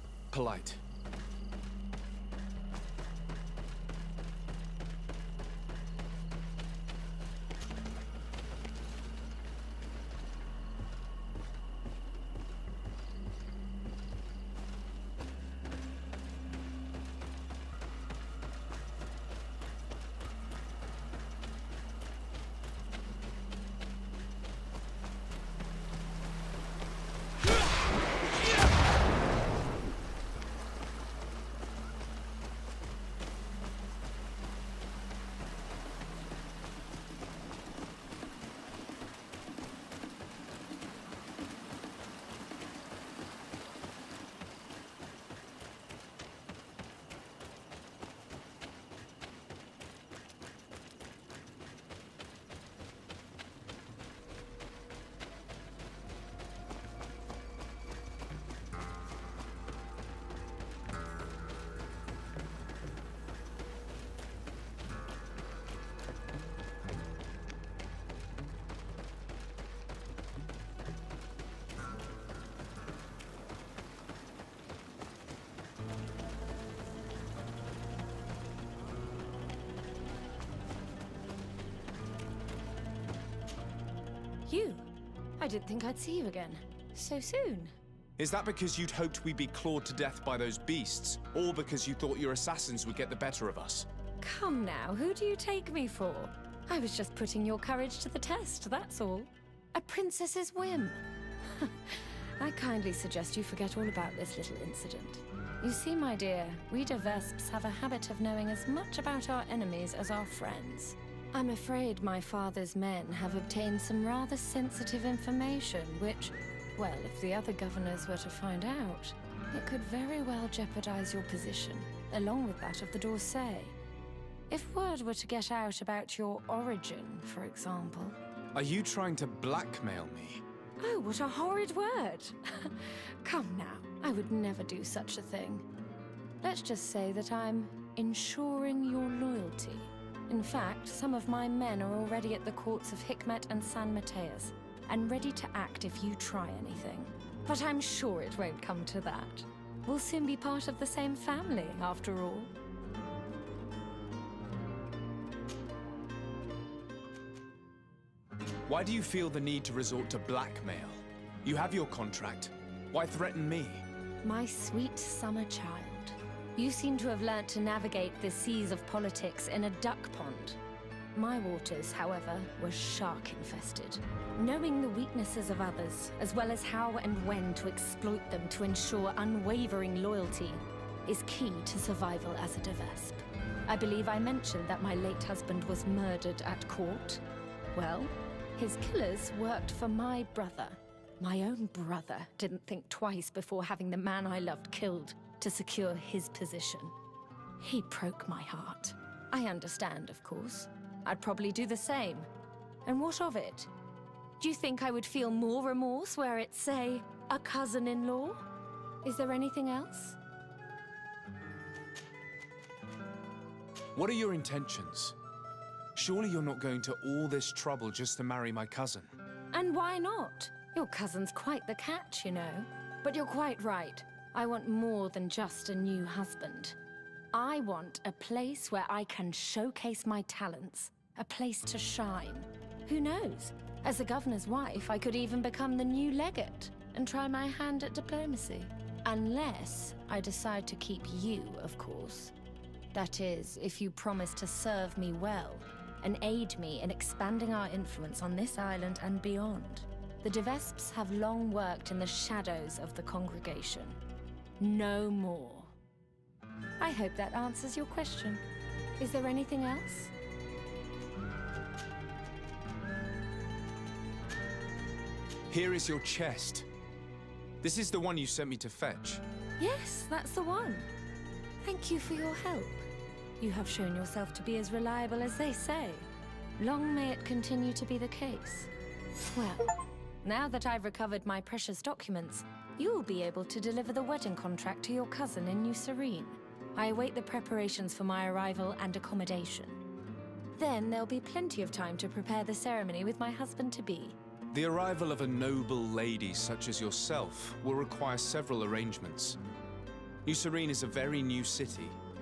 polite. I didn't think I'd see you again. So soon. Is that because you'd hoped we'd be clawed to death by those beasts? Or because you thought your assassins would get the better of us? Come now, who do you take me for? I was just putting your courage to the test, that's all. A princess's whim. I kindly suggest you forget all about this little incident. You see, my dear, we de Vespes have a habit of knowing as much about our enemies as our friends. I'm afraid my father's men have obtained some rather sensitive information, which, well, if the other governors were to find out, it could very well jeopardize your position, along with that of the D'Orsay. If word were to get out about your origin, for example. Are you trying to blackmail me? Oh, what a horrid word! Come now, I would never do such a thing. Let's just say that I'm ensuring your loyalty. In fact, some of my men are already at the courts of Hikmet and San Matheus, and ready to act if you try anything. But I'm sure it won't come to that. We'll soon be part of the same family, after all. Why do you feel the need to resort to blackmail? You have your contract. Why threaten me? My sweet summer child. You seem to have learnt to navigate the seas of politics in a duck pond. My waters, however, were shark infested. Knowing the weaknesses of others, as well as how and when to exploit them to ensure unwavering loyalty, is key to survival as a de Vespe. I believe I mentioned that my late husband was murdered at court. Well, his killers worked for my brother. My own brother didn't think twice before having the man I loved killed to secure his position. He broke my heart. I understand, of course. I'd probably do the same. And what of it? Do you think I would feel more remorse were it, say, a cousin-in-law? Is there anything else? What are your intentions? Surely you're not going to all this trouble just to marry my cousin. And why not? Your cousin's quite the catch, you know. But you're quite right. I want more than just a new husband. I want a place where I can showcase my talents, a place to shine. Who knows? As the governor's wife, I could even become the new legate and try my hand at diplomacy. Unless I decide to keep you, of course. That is, if you promise to serve me well and aid me in expanding our influence on this island and beyond. The de Vespes have long worked in the shadows of the congregation. No more. I hope that answers your question. Is there anything else? Here is your chest. This is the one you sent me to fetch. Yes, that's the one. Thank you for your help. You have shown yourself to be as reliable as they say. Long may it continue to be the case. Well, now that I've recovered my precious documents, you'll be able to deliver the wedding contract to your cousin in New Serene. I await the preparations for my arrival and accommodation. Then there'll be plenty of time to prepare the ceremony with my husband-to-be. The arrival of a noble lady such as yourself will require several arrangements. New Serene is a very new city.